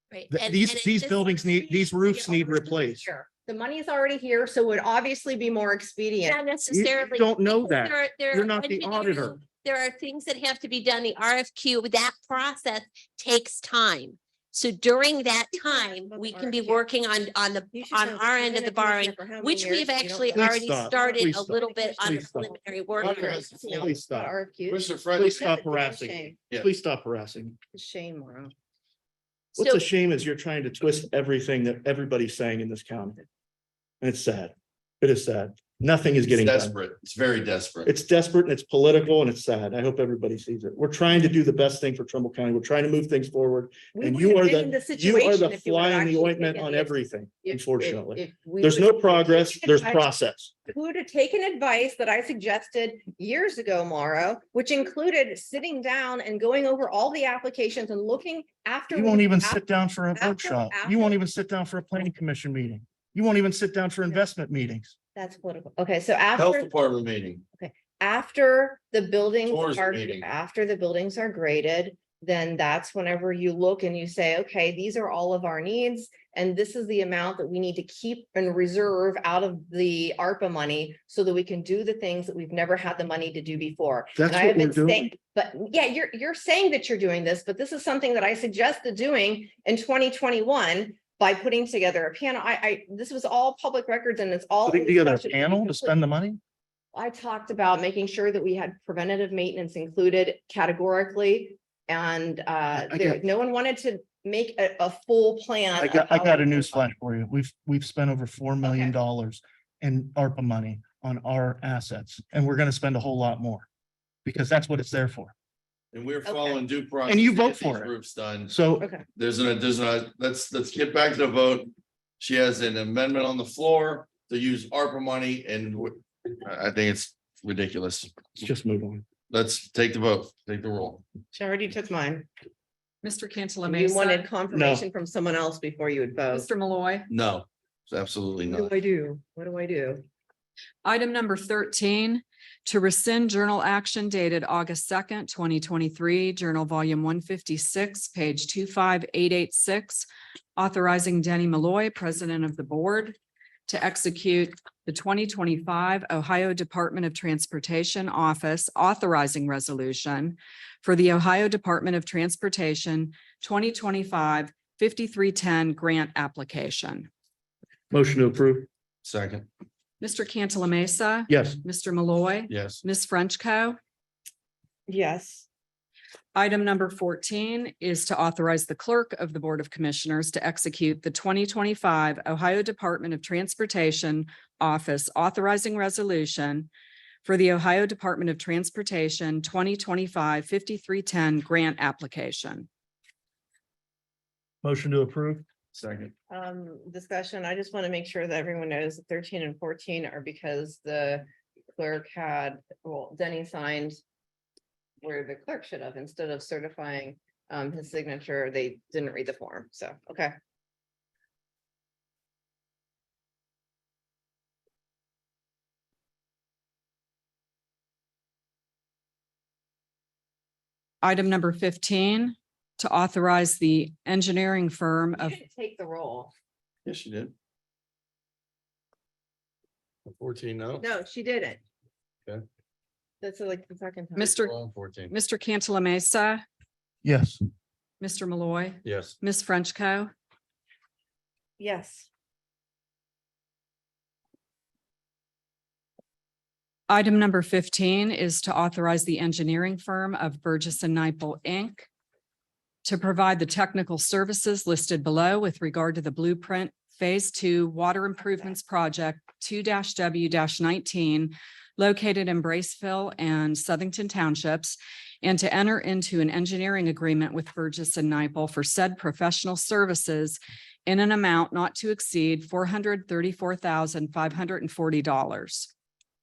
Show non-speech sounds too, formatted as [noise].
right, Th- and- these- and it these just- buildings need- these Yeah, roofs need already replaced. here. The money is already here, so it would obviously be more expedient. Not You- necessarily. You don't know There that. are- there You're are not the engineering- auditor. There are things that have to be done, the RFQ, that process takes time. So during that time, we can be RFQ. working on, on the, on our end of the borrowing, which we've actually Please already stop. started Please a stop. little bit on the Please stop. preliminary work. Please on it. stop. Please stop. RFQ, Mr. Fred, Please stop harassing. me. Yeah. Please stop harassing. me. shame, Mauro. What's So- a shame is you're trying to twist everything that everybody's saying in this county. And it's sad. It is sad. Nothing is it's getting done. desperate. It's very desperate. It's desperate and it's political and it's sad. I hope everybody sees it. We're trying to do the best thing for Trumble County. We're trying to move things forward. And you are the- You are the fly in the ointment on everything, unfortunately. There's no progress, [laughs] there's process. Who to take an advice that I suggested years ago, Mauro, which included sitting down and going over all the applications and looking after. You we- won't even after- sit down for a after- workshop. You won't after- even sit down for a planning commission meeting. You won't even sit down for investment meetings. That's political. Okay, so Health after, Department meeting. after the buildings Tourism are, meeting. after the buildings are graded, then that's whenever you look and you say, okay, these are all of our needs. And this is the amount that we need to keep and reserve out of the ARPA money so that we can do the things that we've never had the money to do before. That's And I have what we're been doing. saying, but yeah, you're, you're saying that you're doing this, but this is something that I suggested doing in twenty twenty-one by putting together a panel. I, I, this was all public records and it's all. in Putting the together a spreadsheet. panel to spend the money? I talked about making sure that we had preventative maintenance included categorically. And uh, I there, got- no one wanted to make a, a full plan. I of got, I how got a we- news flash for you. We've, we've spent over four million dollars in ARPA money on our assets, and we're gonna spend a whole lot more. Because that's what it's there for. And we're following due process. And you to get vote for these it. Roofs done. So Okay, There's an, there's a, let's, let's get back to the vote. She has an amendment on the floor to use ARPA money and w- I, I think it's ridiculous. let's just move on. Let's take the vote, take the roll. she already took mine. Mr. Cantala You wanted Mesa, confirmation from someone else before you would vote. Mr. Malloy. No, it's absolutely What do not. I do? What do I do? Item number thirteen, to rescind journal action dated August second, twenty twenty-three, Journal Volume one fifty-six, page two five eight eight six, authorizing Denny Malloy, President of the Board, to execute the twenty twenty-five Ohio Department of Transportation Office authorizing resolution for the Ohio Department of Transportation 2025-5310 grant application. Motion to approve. Second, Mr. Cantala Mesa. Yes. Mr. Malloy. yes, Ms. Frenchco. Yes. Item number fourteen is to authorize the clerk of the Board of Commissioners to execute the twenty twenty-five Ohio Department of Transportation Office authorizing resolution for the Ohio Department of Transportation 2025-5310 grant application. Motion to approve. second, Um, discussion, I just want to make sure that everyone knows that thirteen and fourteen are because the clerk had, well, Denny signed. Where the clerk should have, instead of certifying um his signature, they didn't read the form, so, okay. Item number fifteen, to authorize the engineering firm You of didn't Take the roll. yes, you did. Fourteen, no? No, she didn't. Okay. That's like the second. time. Mr. Wrong, Fourteen, Mr. Cantala Mesa, Yes. Mr. Malloy, yes, Ms. Frenchco. Yes. Item number fifteen is to authorize the engineering firm of Burgess and Nyepel, Inc. to provide the technical services listed below with regard to the blueprint Phase Two Water Improvements Project two W nineteen located in Braceville and Southington Townships, and to enter into an engineering agreement with Burgess and Nyepel for said professional services in an amount not to exceed four hundred thirty-four thousand five hundred and forty dollars.